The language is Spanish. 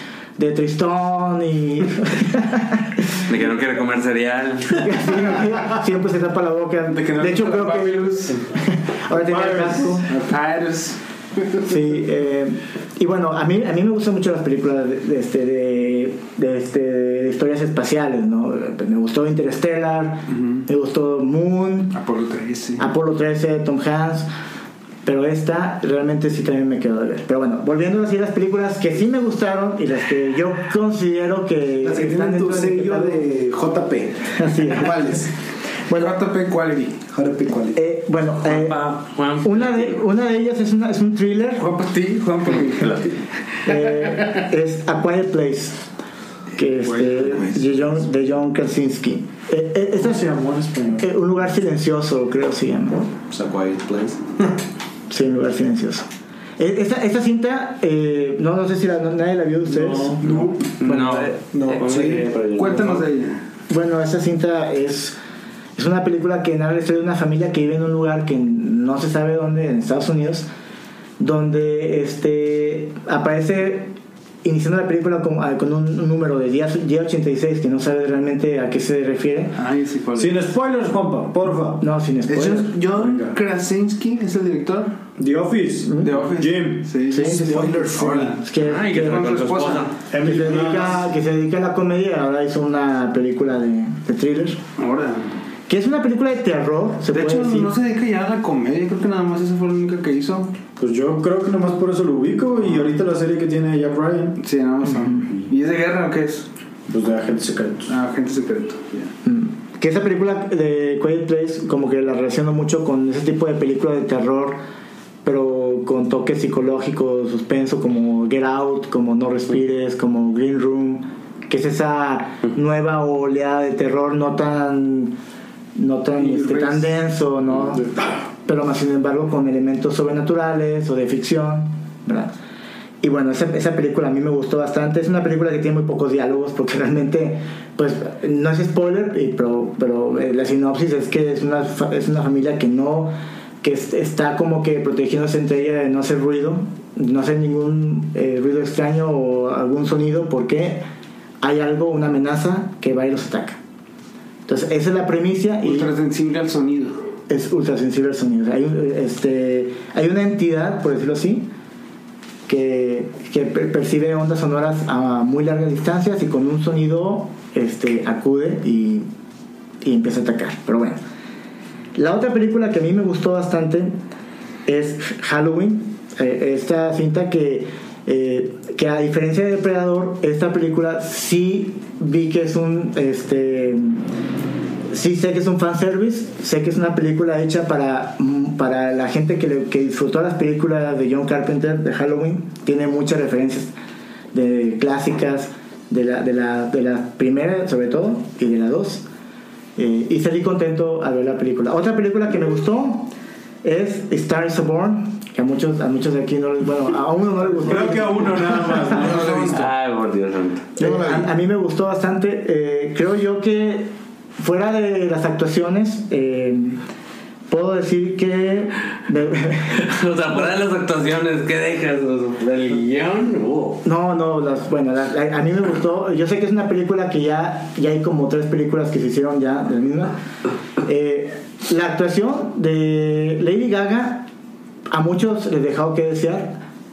de tristón y De que no quiere comer cereal. siempre se tapa la boca. Ah, De, De que no le hecho, gusta creo la que Papyrus. ahora tenía el casco. Papyrus. Sí, eh, y bueno, a mí, a mí me gustan mucho las películas de, de este, de, de este, de historias espaciales, ¿no? Me gustó Interstellar, me gustó Moon. Apolo 13. Apolo 13, Tom Hanks. Pero esta realmente sí también me quedó de ver. Pero bueno, volviendo así a las películas que sí me gustaron y las que yo considero que. Las que están tienen tu dentro del sello catálogo. de JP. Así es. ¿Cuáles? Bueno, JP Quality. JP, ¿cuáles? eh, bueno eh, Juanpa, Juan. una, de, una de ellas es, una, es un thriller. Juan para ti, Juan para mí. eh, es A Quiet Place que es de, de John, de John Krasinski Eh, eh, esta se llamó en español Eh, un lugar silencioso creo se llamó Pues, A Quiet Place. sí un lugar silencioso Eh, esta, esta cinta eh, no, no sé si la- no- nadie la vio de ustedes No. No, eh, No, sí. Cuéntanos de ella. bueno esta cinta es es una película que narra la historia de una familia que vive en un lugar que no se sabe dónde en Estados Unidos donde este aparece iniciando la película con, ah, con un, un número de día, día 86 que no sabe realmente a qué se refiere. Ay, sí, cuál. Sin spoilers, compa, porfa. No, sin spoilers. John Krasinski es el director The Office. de Office. Jim. Sí, Sí, sí, sí. Spoiler free. Hola. Es que, Ay, que- que fue con con tu tu esposa. esposa. que se dedica, que se dedica a la comedia y ahora hizo una película de, de thriller. Ahora. Que es una película de terror, se De puede hecho, decir. no se dedica ya a la comedia. Creo que nada más esa fue la única que hizo. Pues yo creo que nomás por eso lo ubico y ahorita la serie que tiene Jack Ryan, Sí, en Amazon. ¿Y es de guerra o qué es? pues de Agentes Secretos. Ah, gente secreto. Mm. Que esa película de Quiet Place como que la relaciono mucho con ese tipo de película de terror, pero con toques psicológicos, suspenso, como Get Out, como No Respires, como Green Room, que es esa nueva oleada de terror no tan no tan, Y este, tan res- denso, ¿no? Sí. Pero más sin embargo con elementos sobrenaturales o de ficción, ¿verdad? Y bueno, esa, esa película a mí me gustó bastante. Es una película que tiene muy pocos diálogos porque realmente, pues, no es spoiler, y- pero, pero eh, la sinopsis es que es una, fa- es una familia que no, que es- está como que protegiéndose entre ella de no hacer ruido, no hacer ningún eh, ruido extraño o algún sonido porque hay algo, una amenaza que va y los ataca. Entonces, esa es la premisa y Ultra sensible al sonido. es ultrasensible al sonido. O sea, hay, un- este, hay una entidad, por decirlo así, que, que per- percibe ondas sonoras a muy largas distancias y con un sonido este, acude y, y empieza a atacar. Pero bueno, la otra película que a mí me gustó bastante es Halloween, eh, esta cinta que, eh, que a diferencia de Depredador, esta película sí vi que es un... Este, sí sé que es un fanservice, sé que es una película hecha para, mm, para la gente que, le- que disfrutó las películas de John Carpenter de Halloween. Tiene muchas referencias de clásicas, de la, de la, de la primera sobre todo, y de la dos. Eh, y salí contento al ver la película. Otra película que me gustó es Star is Born, que a muchos, a muchos de aquí no les, bueno, a uno no les gustó. Creo que a uno nada más. ¿no? Ay, por Dios santo. Yo no la vi. Eh, a, a mí me gustó bastante. eh, creo yo que fuera de las actuaciones, eh, puedo decir que... O sea, fuera de las actuaciones, ¿qué dejas? O sea, Del guión, uh. No, no, las, bueno, las- a, a mí me gustó. Yo sé que es una película que ya, ya hay como tres películas que se hicieron ya de la misma. Eh, la actuación de Lady Gaga a muchos les dejó que desear,